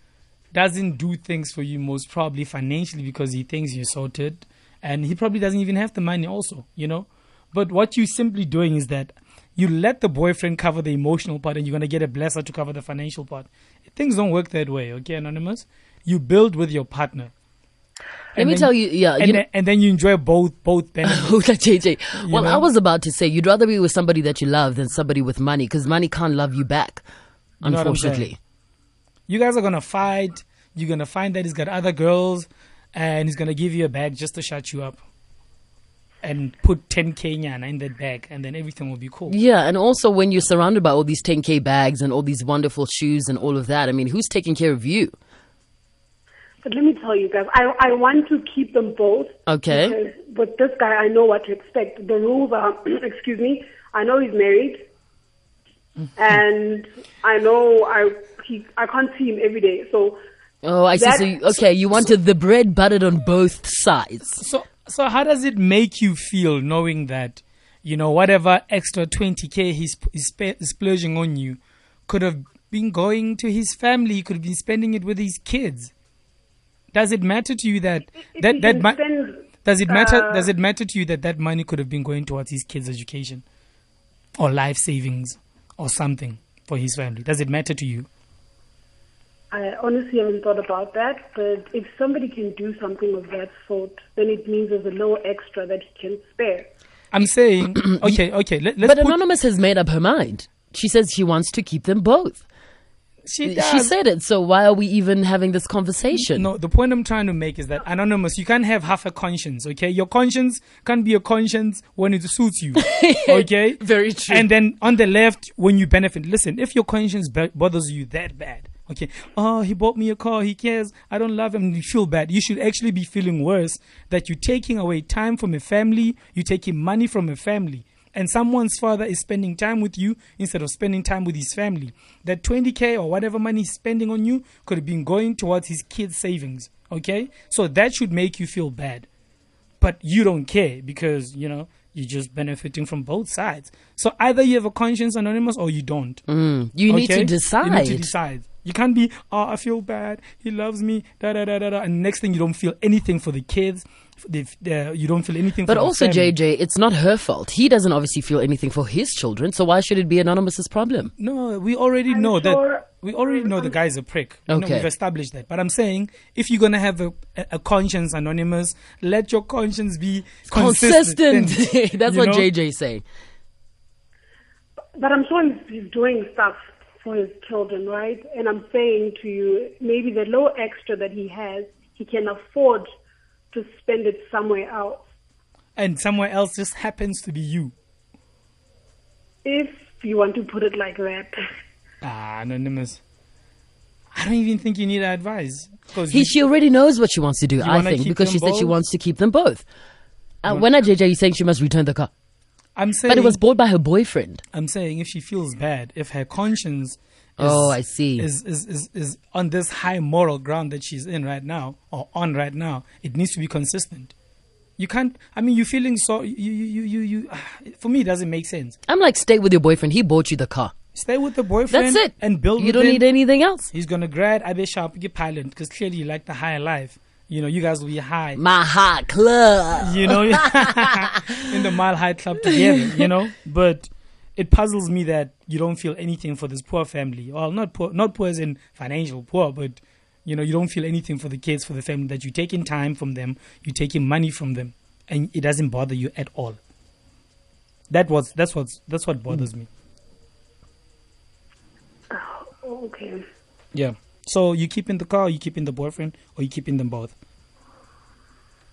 doesn't do things for you most probably financially because he thinks you're sorted, and he probably doesn't even have the money. Also, you know, but what you're simply doing is that you let the boyfriend cover the emotional part, and you're gonna get a blesser to cover the financial part. Things don't work that way, okay, anonymous. You build with your partner. Let And me then- tell you, yeah, and, you know, then, and then you enjoy both both benefits. Okay, JJ. well, I know? was about to say you'd rather be with somebody that you love than somebody with money because money can't love you back, know what I'm saying? unfortunately. you guys are gonna fight. You're gonna find that he's got other girls, and he's gonna give you a bag just to shut you up, and put 10k nyana in that bag, and then everything will be cool. yeah, and also when you're surrounded by all these 10k bags and all these wonderful shoes and all of that, I mean, who's taking care of you? But let me tell you guys, I I want to keep them both. Okay. Because with this guy, I know what to expect. The rules are, excuse me, I know he's married, and I know I he I can't see him every day. So Oh, I see. That- So you, okay, you wanted the bread buttered on both sides. So, so how does it make you feel knowing that, you know, whatever extra 20k he's he's spe- splurging on you, could have been going to his family. He could have been spending it with his kids. Does it matter to you that if that he that can might? spend, Does it matter? Uh, does it matter to you that that money could have been going towards his kids' education or life savings or something for his family? Does it matter to you? I honestly haven't thought about that, but if somebody can do something of that sort, then it means there's a little extra that he can spare. I'm saying, okay, okay. Let, us But Anonymous has made up her mind. She says she wants to keep them both. she, She does. said it, so why are we even having this conversation? No, the point I'm trying to make is that anonymous, you can't have half a conscience, okay? Your conscience can't be a conscience when it suits you, okay? Very true. And then on the left, when you benefit, listen, if your conscience b- bothers you that bad, okay? Oh, he bought me a car, he cares, I don't love him, you feel bad. You should actually be feeling worse that you're taking away time from a family, you're taking money from a family. And someone's father is spending time with you instead of spending time with his family. That 20k or whatever money he's spending on you could have been going towards his kids' savings. Okay? So that should make you feel bad but you don't care because you know you're just benefiting from both sides. So either you have a conscience, anonymous, or you don't. Mm. Hmm. you need okay? to decide. You need to decide. You can't be, oh, I feel bad. He loves me. Da da da da da. And next thing, you don't feel anything for the kids. f- The, f- the, you don't feel anything. But for the also, family. JJ, it's not her fault. He doesn't obviously feel anything for his children, so why should it be Anonymous's problem? No, we already I'm know sure- that. We already know the guy's a prick. You know, Okay. we've established that. But I'm saying, if you're gonna have a, a, a conscience, anonymous, let your conscience be consistent. Consistent. That's you what know? JJ's saying. But I'm sure he's, he's doing stuff for his children, right? And I'm saying to you, maybe the little extra that he has, he can afford to spend it somewhere else. and somewhere else just happens to be you. If you want to put it like that. Ah, anonymous. I don't even think you need advice because He, she already knows what she wants to do, I wanna think, keep because she them said she both? wants to keep them both. Uh, when I JJ, you're saying she must return the car. I'm saying But it was bought by her boyfriend. I'm saying if she feels bad, if her conscience is, Oh, I see. Is, is is is on this high moral ground that she's in right now or on right now, it needs to be consistent. You can't. I mean, you're feeling so. You you you you. you for me, it doesn't make sense. I'm like, stay with your boyfriend. He bought you the car. Stay with the boyfriend. That's it. And build. You with don't him. need anything else. He's gonna grad Abe Sharp get pilot because clearly you like the high life. You know, you guys will be high. My hot club. you know, in the Mile High Club together, you know. But it puzzles me that you don't feel anything for this poor family. Well, not poor, not poor as in financial poor, but you know, you don't feel anything for the kids, for the family. That you're taking time from them, you're taking money from them, and it doesn't bother you at all. That was that's what that's what bothers me. Oh, Okay. Yeah. So you keeping the car, you keeping the boyfriend, or you keeping them both?